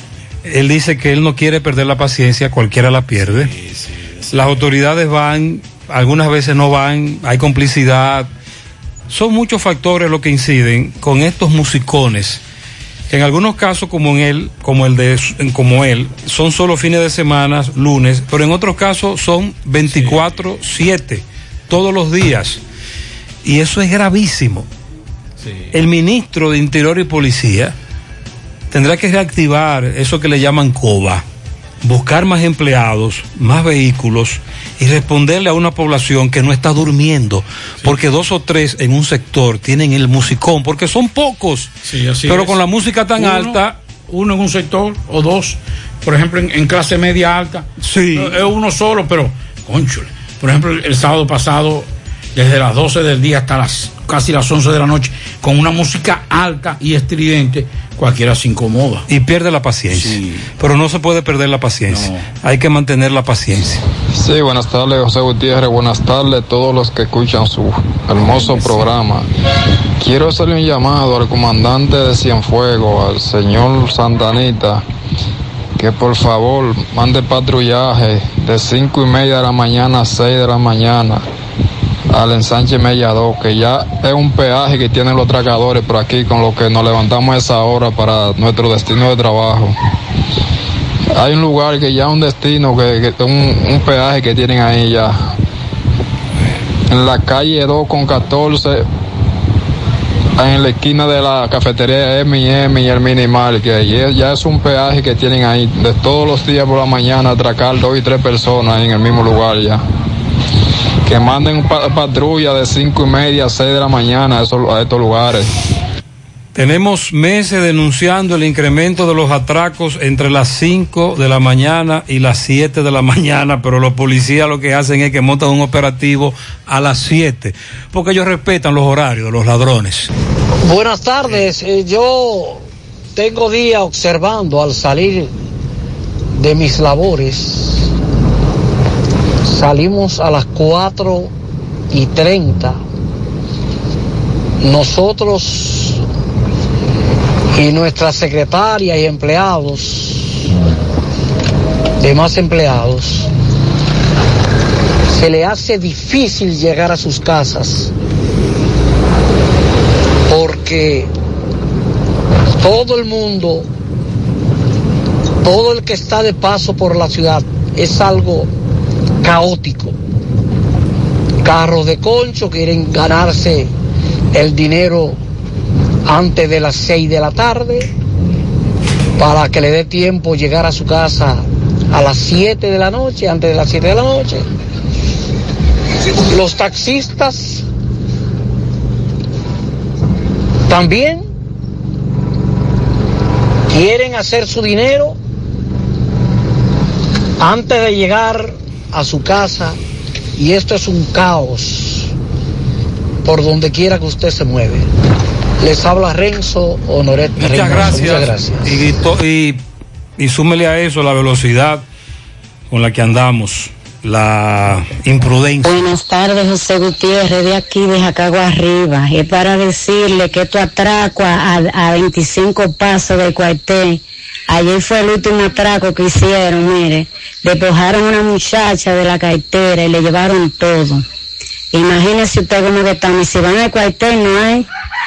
Él dice que él no quiere perder la paciencia, cualquiera la pierde. Las autoridades van, algunas veces no van, hay complicidad. Son muchos factores los que inciden con estos musicones, en algunos casos como en él, como el de como él, son solo fines de semana, lunes, pero en otros casos son 24/7, todos los días. Y eso es gravísimo. El ministro de Interior y Policía tendrá que reactivar eso que le llaman COBA, buscar más empleados, más vehículos y responderle a una población que no está durmiendo, porque dos o tres en un sector tienen el musicón, porque son pocos, Sí, así pero es. con la música tan Uno- alta, Uno en un sector o dos, por ejemplo, en, en clase media alta. Sí. Es uno solo, pero, conchole. Por ejemplo, el sábado pasado, desde las 12 del día hasta las casi las 11 de la noche, con una música alta y estridente, cualquiera se incomoda. y pierde la paciencia. Pero no se puede perder la paciencia, hay que mantener la paciencia. Sí, buenas tardes, José Gutiérrez. Buenas tardes a todos los que escuchan su hermoso programa. Quiero hacerle un llamado al comandante de Cienfuegos, al señor Santanita, que por favor mande patrullaje de cinco y media de la mañana a 6 de la mañana al ensanche Mellado, que ya es un peaje que tienen los tracadores por aquí, con lo que nos levantamos esa hora para nuestro destino de trabajo. Hay un lugar que ya es un destino, que, que- un, peaje que tienen ahí ya. En la calle 2 con 14, en la esquina de la cafetería M&M y el Minimal, que ya es un peaje que tienen ahí de todos los días por la mañana atracar dos y tres personas en el mismo lugar ya. Que manden pa- patrulla de cinco y media a 6 de la mañana a, esos- a estos lugares. Tenemos meses denunciando el incremento de los atracos entre las 5 de la mañana y las 7 de la mañana, pero los policías lo que hacen es que montan un operativo a las 7, porque ellos respetan los horarios de los ladrones. Buenas tardes. Eh, yo tengo día observando al salir de mis labores. Salimos a las 4 y 30. Nosotros y nuestra secretaria y empleados, demás empleados, se le hace difícil llegar a sus casas porque todo el mundo, todo el que está de paso por la ciudad es algo caótico. Carros de concho quieren ganarse el dinero antes de las 6 de la tarde para que le dé tiempo llegar a su casa a las 7 de la noche, antes de las 7 de la noche. Los taxistas también quieren hacer su dinero antes de llegar a su casa y esto es un caos por donde quiera que usted se mueve. Les habla Renzo Honoret Muchas Reynoso. gracias. Muchas gracias. Y, y, y súmele a eso la velocidad con la que andamos, la imprudencia. Buenas tardes, José Gutiérrez, de aquí, de Jacagua Arriba. Es para decirle que esto atraco a, a 25 pasos del cuartel. Ayer fue el último atraco que hicieron, mire. Despojaron a una muchacha de la cartera y le llevaron todo. Imagínese usted cómo que están. Y si van al cuartel no hay,